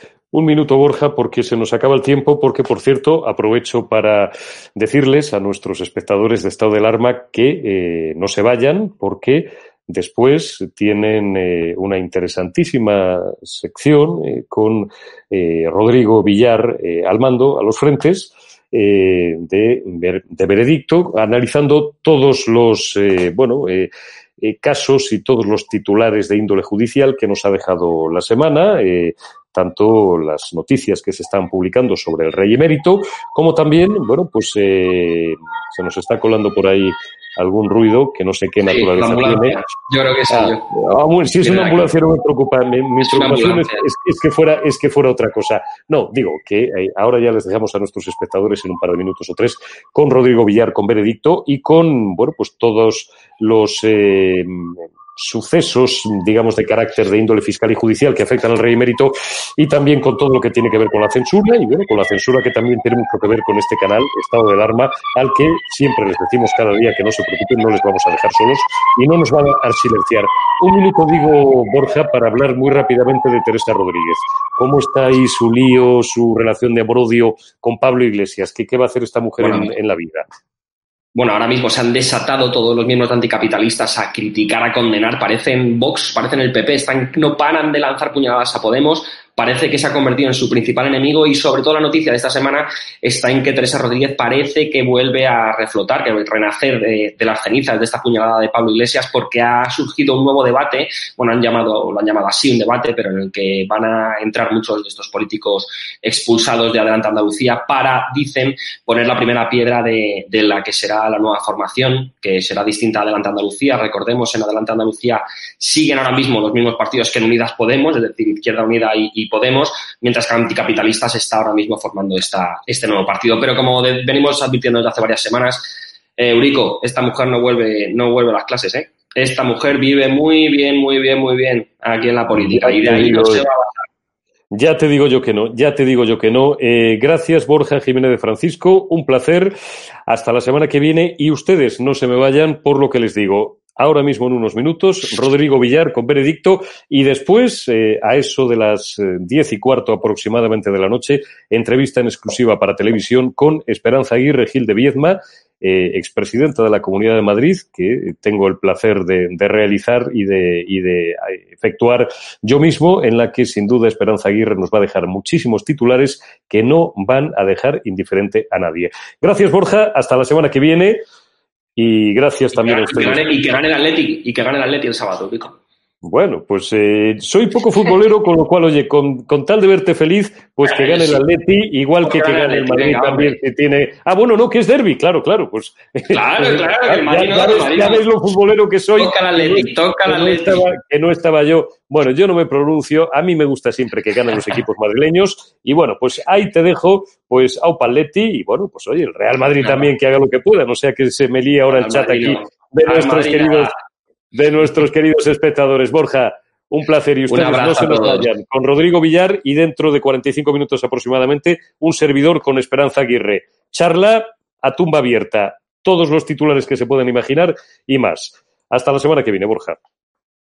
Un minuto, Borja, porque se nos acaba el tiempo, porque, por cierto, aprovecho para decirles a nuestros espectadores de Estado del Arma que eh, no se vayan, porque Después tienen eh, una interesantísima sección eh, con Rodrigo Villar al mando, a los frentes, de, de, veredicto, analizando todos los bueno, casos y todos los titulares de índole judicial que nos ha dejado la semana, tanto las noticias que se están publicando sobre el rey emérito, como también, bueno, pues se nos está colando por ahí algún ruido que no sé qué naturaleza tiene. Yo creo que es ah, ah si es una ambulancia no me preocupa. Mi, preocupación es, que fuera, es que fuera otra cosa. No, digo que eh, ahora ya les dejamos a nuestros espectadores en un par de minutos o tres con Rodrigo Villar, con Benedicto y con, bueno, pues todos los eh, sucesos, digamos, de carácter de índole fiscal y judicial que afectan al rey emérito y también con todo lo que tiene que ver con la censura y, bueno, con la censura que también tiene mucho que ver con este canal, Estado del Alarma, al que siempre les decimos cada día que no se preocupen, no les vamos a dejar solos y no nos van a silenciar. Un minuto, digo, Borja, para hablar muy rápidamente de Teresa Rodríguez. ¿Cómo está ahí su lío, su relación de amor-odio con Pablo Iglesias? ¿Qué, ¿Qué va a hacer esta mujer en, en la vida? Bueno, ahora mismo se han desatado todos los miembros anticapitalistas a criticar, a condenar, parecen Vox, parecen el PP, están, no paran de lanzar puñaladas a Podemos, parece que se ha convertido en su principal enemigo y sobre todo la noticia de esta semana está en que Teresa Rodríguez parece que vuelve a reflotar, que renacer de, las cenizas de esta puñalada de Pablo Iglesias porque ha surgido un nuevo debate, bueno, han llamado, lo han llamado así un debate, pero en el que van a entrar muchos de estos políticos expulsados de Adelante Andalucía para, dicen, poner la primera piedra de, de la que será la nueva formación, que será distinta a Adelante Andalucía. Recordemos, en Adelante Andalucía siguen ahora mismo los mismos partidos que en Unidas Podemos, es decir, Izquierda Unida y Podemos, mientras que Anticapitalistas está ahora mismo formando esta, este nuevo partido. Pero como venimos advirtiendo desde hace varias semanas, eh, Eurico, esta mujer no vuelve, no vuelve a las clases, ¿eh? Esta mujer vive muy bien, muy bien, muy bien aquí en la política y de ahí no se va a. Ya te digo yo que no, ya te digo yo que no. Eh, gracias, Borja Jiménez de Francisco. Un placer. Hasta la semana que viene. Y ustedes no se me vayan por lo que les digo ahora mismo en unos minutos, Rodrigo Villar con Benedicto y después, eh, a eso de las eh, diez y cuarto aproximadamente de la noche, entrevista en exclusiva para televisión con Esperanza Aguirre Gil de Viezma, eh, expresidenta de la Comunidad de Madrid, que tengo el placer de, de realizar y de, y de efectuar yo mismo, en la que sin duda Esperanza Aguirre nos va a dejar muchísimos titulares que no van a dejar indiferente a nadie. Gracias, Borja. Hasta la semana que viene. Y gracias también a ustedes. Y que gane el Atleti, y que gane el Atleti el sábado, Pico. Bueno, pues eh, soy poco futbolero, con lo cual, oye, con, con tal de verte feliz, pues que gane el Atleti, igual que que gane el Madrid también, que tiene... Ah, bueno, no, que es derby, claro, claro, pues... Claro, claro, el Madrid ya, ves, lo futbolero que soy. Toca el Atleti, toca el Atleti. Que no estaba yo. Bueno, yo no me pronuncio, a mí me gusta siempre que ganen los equipos madrileños, y bueno, pues ahí te dejo, pues, a Paletti, y bueno, pues oye, el Real Madrid también que haga lo que pueda, no sea que se me líe ahora el chat aquí de nuestros queridos de nuestros queridos espectadores. Borja, un placer y ustedes no se nos vayan. Con Rodrigo Villar y dentro de 45 minutos aproximadamente, un servidor con Esperanza Aguirre. Charla a tumba abierta. Todos los titulares que se pueden imaginar y más. Hasta la semana que viene, Borja.